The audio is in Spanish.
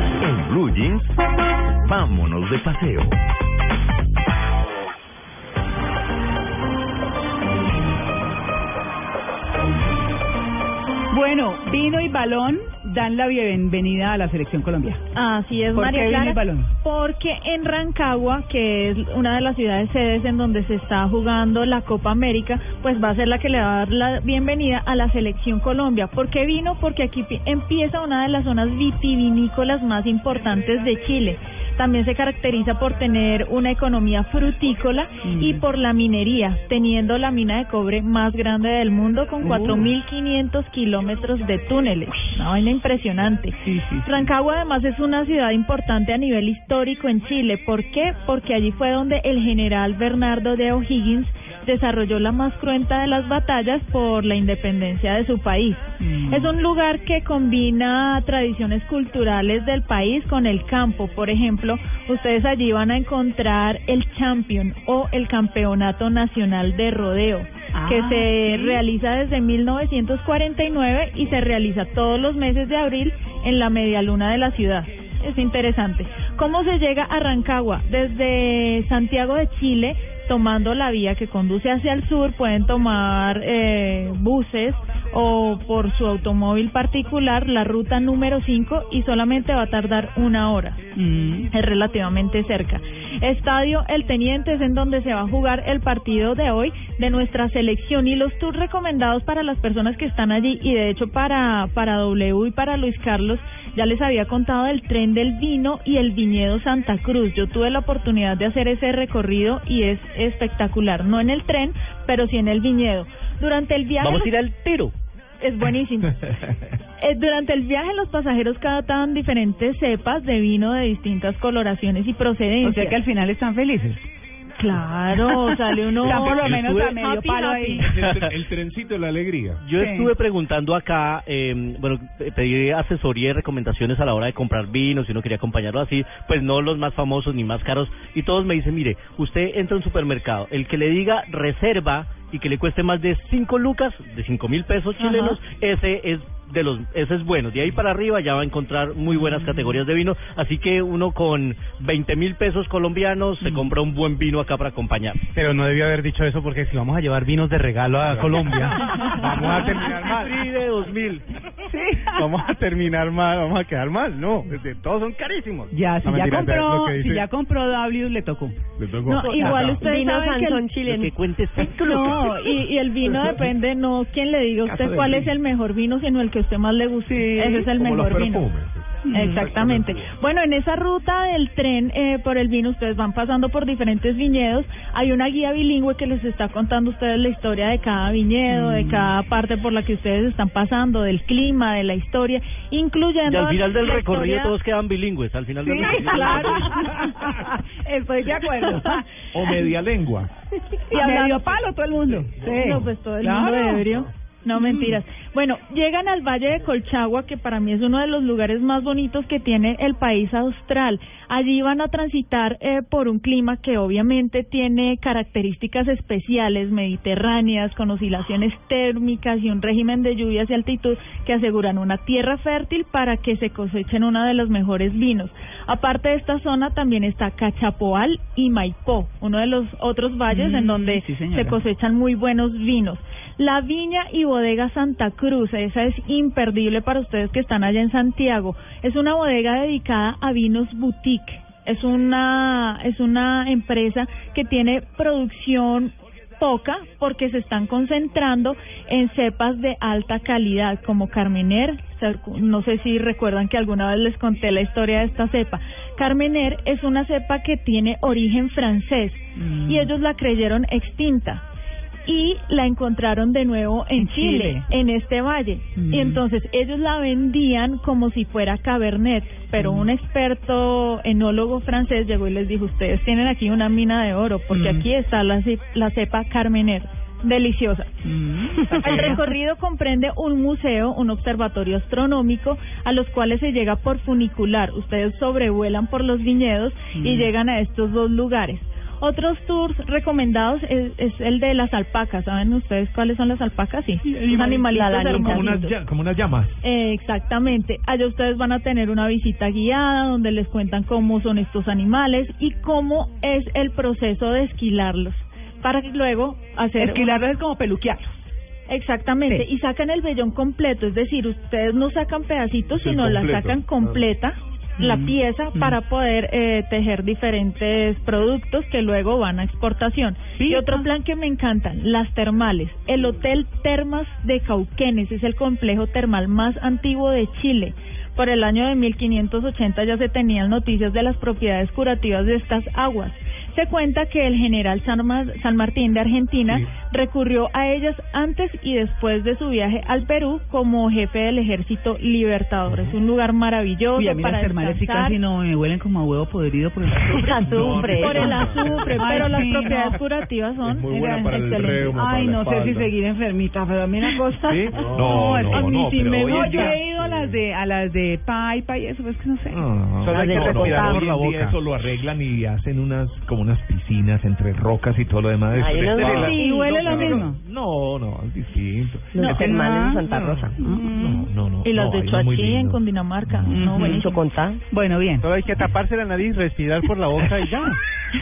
Blue vámonos de paseo. Bueno, vino y balón dan la bienvenida a la selección Colombia. Así es, ¿Por María qué vino Clara. y balón? Porque en Rancagua, que es una de las ciudades sedes en donde se está jugando la Copa América, pues va a ser la que le va a dar la bienvenida a la selección Colombia. ¿Por qué vino? Porque aquí pi- empieza una de las zonas vitivinícolas más importantes de Chile. También se caracteriza por tener una economía frutícola y por la minería, teniendo la mina de cobre más grande del mundo con 4.500 kilómetros de túneles. Una vaina impresionante. Sí, sí. Rancagua además es una ciudad importante a nivel histórico en Chile. ¿Por qué? Porque allí fue donde el general Bernardo de O'Higgins desarrolló la más cruenta de las batallas por la independencia de su país. Mm. Es un lugar que combina tradiciones culturales del país con el campo. Por ejemplo, ustedes allí van a encontrar el Champion o el Campeonato Nacional de Rodeo, que Ah, se sí. realiza desde 1949 y se realiza todos los meses de abril en la media luna de la ciudad. Es interesante. ¿Cómo se llega a Rancagua? Desde Santiago de Chile, tomando la vía que conduce hacia el sur, pueden tomar eh, buses o por su automóvil particular la ruta número 5 y solamente va a tardar una hora Mm. es relativamente cerca. Estadio El Teniente es en donde se va a jugar el partido de hoy de nuestra selección y los tours recomendados para las personas que están allí y de hecho para para W y para Luis Carlos ya les había contado del tren del vino y el viñedo Santa Cruz. Yo tuve la oportunidad de hacer ese recorrido y es espectacular, no en el tren, pero sí en el viñedo. Durante el viaje Vamos a ir al tiro. es buenísimo. Eh, durante el viaje los pasajeros catan diferentes cepas de vino de distintas coloraciones y O procedencias. sea que al final están felices. Claro, sale uno Están por lo menos estuve- a medio happy, palo happy. ahí. El, tre- el trencito de la alegría. Yo Sí. estuve preguntando acá, eh, bueno, pe- pedí asesoría y recomendaciones a la hora de comprar vinos, si uno quería acompañarlo así, pues no los más famosos ni más caros, y todos me dicen, mire, usted entra a un supermercado, el que le diga reserva y que le cueste más de 5 lucas, de 5 mil pesos chilenos, ese es de los, ese es bueno, de ahí para arriba ya va a encontrar muy buenas categorías de vino, así que uno con 20 mil pesos colombianos se compra un buen vino acá para acompañar. Pero no debía haber dicho eso porque si vamos a llevar vinos de regalo a Colombia, vamos a terminar mal. Sí, de 2000. Vamos a terminar mal, vamos a quedar mal. No, desde- todos son carísimos. Ya, si No, ya compró, si ya compró W le tocó. le tocó. No, igual ustedes saben que el, Lo que no, y, y el vino depende no quien le diga a usted cuál es el mejor vino, sino el que usted más le guste. Ese es el como mejor los vino. perfumes. Exactamente. Bueno, en esa ruta del tren eh, por el vino, ustedes van pasando por diferentes viñedos. Hay una guía bilingüe que les está contando a ustedes la historia de cada viñedo, Mm. de cada parte por la que ustedes están pasando, del clima, de la historia, incluyendo. Y al final del recorrido historia- todos quedan bilingües, al final del Sí, recorrido. claro. Estoy de acuerdo. O media lengua. Y a medio palo todo el mundo. Sí. No, pues todo el Claro. mundo ebrio. No, mentiras. Bueno, llegan al Valle de Colchagua, que para mí es uno de los lugares más bonitos que tiene el país austral. Allí van a transitar eh, por un clima que obviamente tiene características especiales, mediterráneas, con oscilaciones térmicas y un régimen de lluvias y altitud que aseguran una tierra fértil para que se cosechen uno de los mejores vinos. Aparte de esta zona también está Cachapoal y Maipó, uno de los otros valles en Mm, donde sí, se cosechan muy buenos vinos. La viña y bodega Santa Cruz, esa es imperdible para ustedes que están allá en Santiago. Es una bodega dedicada a vinos boutique. Es una es una empresa que tiene producción poca porque se están concentrando en cepas de alta calidad como Carmener. No sé si recuerdan que alguna vez les conté la historia de esta cepa. Carmener es una cepa que tiene origen francés y ellos la creyeron extinta y la encontraron de nuevo en, En Chile, Chile. en este valle. Mm. Y entonces ellos la vendían como si fuera Cabernet, pero Mm. un experto enólogo francés llegó y les dijo, ustedes tienen aquí una mina de oro, porque Mm. aquí está la, la cepa Carmener, deliciosa. El recorrido comprende un museo, un observatorio astronómico, a los cuales se llega por funicular. Ustedes sobrevuelan por los viñedos y llegan a estos dos lugares. Otros tours recomendados es, es el de las alpacas. ¿Saben ustedes cuáles son las alpacas? Sí, unos animalitos Son como unas, como unas llamas. Eh, exactamente. Allá ustedes van a tener una visita guiada donde les cuentan cómo son estos animales y cómo es el proceso de esquilarlos para que luego hacer Esquilarlos es como peluquearlos. Exactamente, Sí. y sacan el vellón completo, es decir, ustedes no sacan pedacitos, sino la sacan claro. completa, la pieza, mm. para poder eh, tejer diferentes productos que luego van a exportación. Y otro ah. plan que me encantan, las termales. El Hotel Termas de Cauquenes es el complejo termal más antiguo de Chile. Por el año de 1580 ya se tenían noticias de las propiedades curativas de estas aguas. Se cuenta que el general San, San Martín de Argentina Sí. recurrió a ellas antes y después de su viaje al Perú como jefe del ejército libertador. Es un lugar maravilloso Uy, a mí para las termales casi no me huelen como a huevo podrido por el azufre. Por el azufre, Ay, pero las sí, propiedades no. curativas son Es muy buena para el reuma, Ay, la no sé si seguir enfermita, pero a mí una cosa. ¿Sí? No, no, que a mí no, pero no, yo las de a las de Paipa y eso, es que no sé. No, Solo hay que no, no, por la en boca. Eso lo arreglan y hacen unas como unas piscinas entre rocas y todo lo demás. Ay, no- Sí, huele lo no, mismo. No, no, es distinto. Los No. termales de Santa No, Rosa. No, no, no. Y no, de Choachí en. Cundinamarca. Mm. No. Mucho contar. Bueno, bien. Solo hay que taparse la nariz, respirar por la boca y ya.